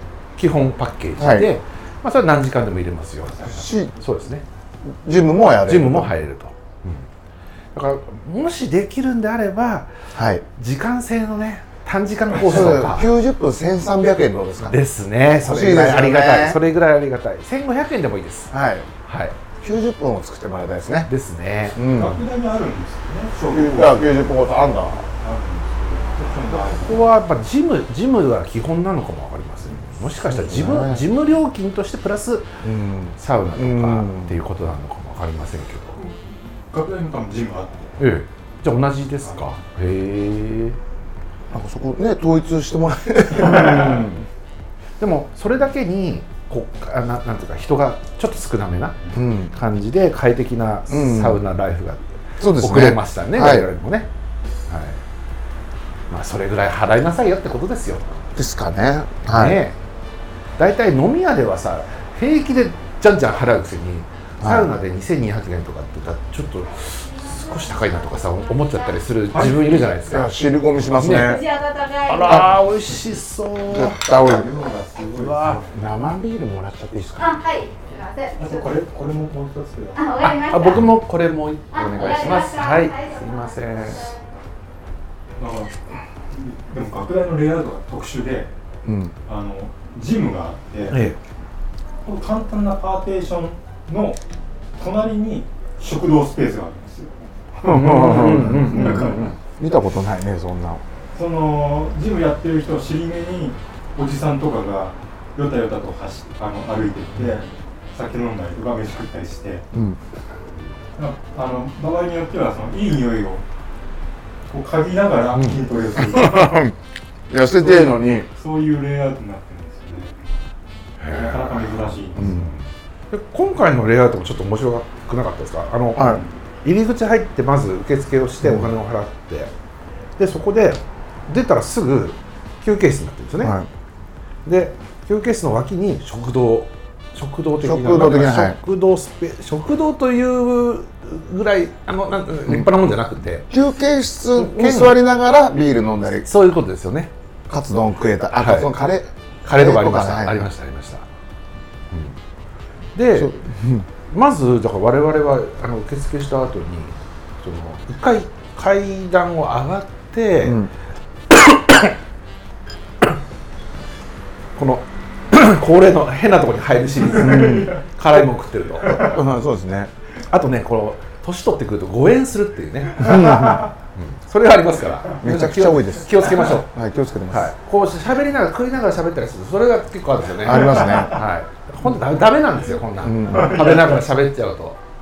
う基本パッケージで、はいまあ、それは何時間でも入れますよみたいなしそうですねジムもやれるジムも入れると、だからもしできるんであればはい時間制のね短時間コースそうとだか90分1300円どうですかねですねそ欲しいれぐらいありがたいですよねそれぐらいありがたい1500円でもいいですはいはい90分を作ってもらいたいですねですねうん学大があるんですよねいや90分ごとあんだここはやっぱジムジムが基本なのかもわかりますねもしかしたらジそうム,、ですねジム料金としてプラスうんサウナとかうんっていうことなのかもわかりませんけど、学大の多分ジムがあってええ、じゃあ同じですか。へえ。なんかそこね統一してもらえでもそれだけにこうあななんていうか人がちょっと少なめなうん感じで快適なうんサウナライフがそうですね送れましたね。は我い々もね。はい。まあそれぐらい払いなさいよってことですよ。ですかねはいねえ。だいたい飲み屋ではさ平気でじゃんじゃん払うくせにはいサウナで2200円とかってだちょっと少し高いなとかさ思っちゃったりする自分いるじゃないですいやか。尻込みしますね口温かい。あらー美味しそう。絶対多い量がすごいですうねわ生ビールもらっちゃっていいですあ、はい。すみませあとん。これこれももう一つくださいあ、わかりました。あ僕もこれもお願いしますあわはかいりましたすいませんなんかでも学大のレイアウトが特殊でうんあのジムがあって、えこの簡単なパーテーションの隣に食堂スペースがあるんですよ、えなんか見たことないねそんなのそのジムやってる人を尻目におじさんとかがよたよたと走ってあの歩いてって酒飲んだりとか飯食ったりしてうんなあの場合によってはそのいい匂いをこう嗅ぎながら筋トレをする、痩せてるのにそういうレイアウトになってるんですよねなかなか珍しいんですよね、で今回のレイアウトもちょっと面白くなかったですかあの、は入り口入ってまず受付をしてお金を払って、でそこで出たらすぐ休憩室になってるんですよね、はで休憩室の脇に食堂食堂的な食堂的なはい食堂スペ食堂というぐらいあのなん立派なもんじゃなくて、い休憩室に座りながらビール飲んだりそういうことですよねカツ丼食えたはあいカツ丼カレーカレーとかありました、カレーとかねありましたありました、うんで、まずだから我々はあの受付した後にその一回階段を上がって、うんこの 恒例の変なところに入るシリーズ、辛いもん食ってるとうんそうですねあとねこの年取ってくると誤嚥するっていうね、それがありますからめちゃくちゃ多いです気をつけましょうはい、気をつけてます。はい、こう喋りながら食いながら喋ったりするそれが結 構あるんですよねありますねはいほんとダメダメなんですよこんなん、うん食べながら喋っちゃうと